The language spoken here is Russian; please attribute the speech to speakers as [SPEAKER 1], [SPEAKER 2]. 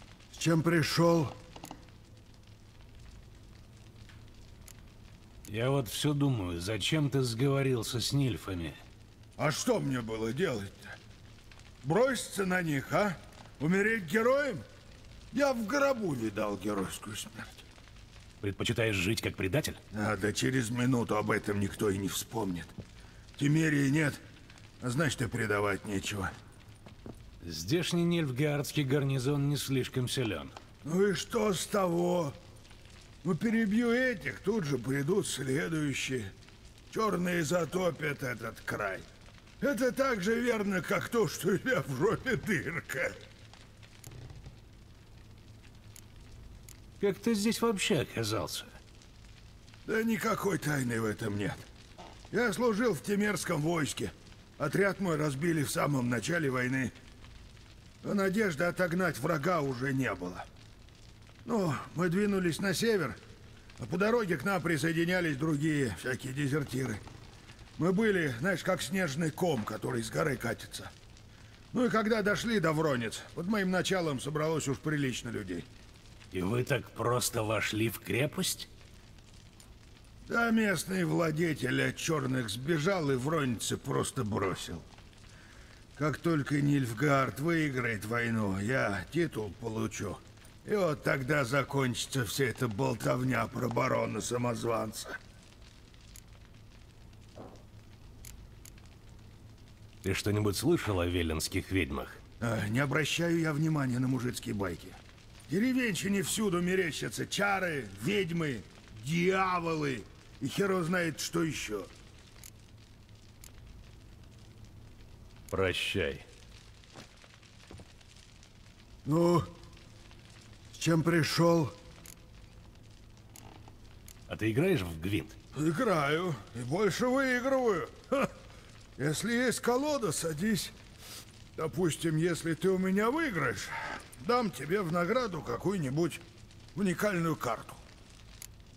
[SPEAKER 1] Чем пришел?
[SPEAKER 2] Я вот все думаю, зачем ты сговорился с нильфами?
[SPEAKER 3] А что мне было делать-то? Броситься на них, а? Умереть героем? Я в гробу видал геройскую смерть.
[SPEAKER 2] Предпочитаешь жить как предатель?
[SPEAKER 3] А, да через минуту об этом никто и не вспомнит. Тимерии нет, А значит, и предавать нечего.
[SPEAKER 2] Здешний Нильфгардский гарнизон не слишком силен.
[SPEAKER 3] Ну и что с того? Ну, перебью этих, тут же придут следующие. Черные затопят этот край. Это так же верно, как то, что у тебя в жопе дырка.
[SPEAKER 2] Как ты здесь вообще оказался?
[SPEAKER 3] Да никакой тайны в этом нет. Я служил в Темерском войске. Отряд мой разбили в самом начале войны. Но надежды отогнать врага уже не было. Ну, мы двинулись на север, а по дороге к нам присоединялись другие всякие дезертиры. Мы были, знаешь, как снежный ком, который с горы катится. Ну и когда дошли до Вронец, под моим началом собралось уж прилично людей.
[SPEAKER 2] И вы так просто вошли в крепость?
[SPEAKER 3] Да местный владетель от черных сбежал и Вроннице просто бросил. Как только Нильфгард выиграет войну, я титул получу. И вот тогда закончится вся эта болтовня про барона-самозванца.
[SPEAKER 2] Ты что-нибудь слышал о веленских ведьмах?
[SPEAKER 3] А, не обращаю я внимания на мужицкие байки. Деревенщине всюду мерещатся чары, ведьмы, дьяволы и херо знает что еще.
[SPEAKER 2] Прощай.
[SPEAKER 3] Ну, с чем пришел?
[SPEAKER 2] А ты играешь в гвинт?
[SPEAKER 3] Играю и больше выигрываю. Ха. Если есть колода, садись. Допустим, если ты у меня выиграешь, дам тебе в награду какую-нибудь уникальную карту.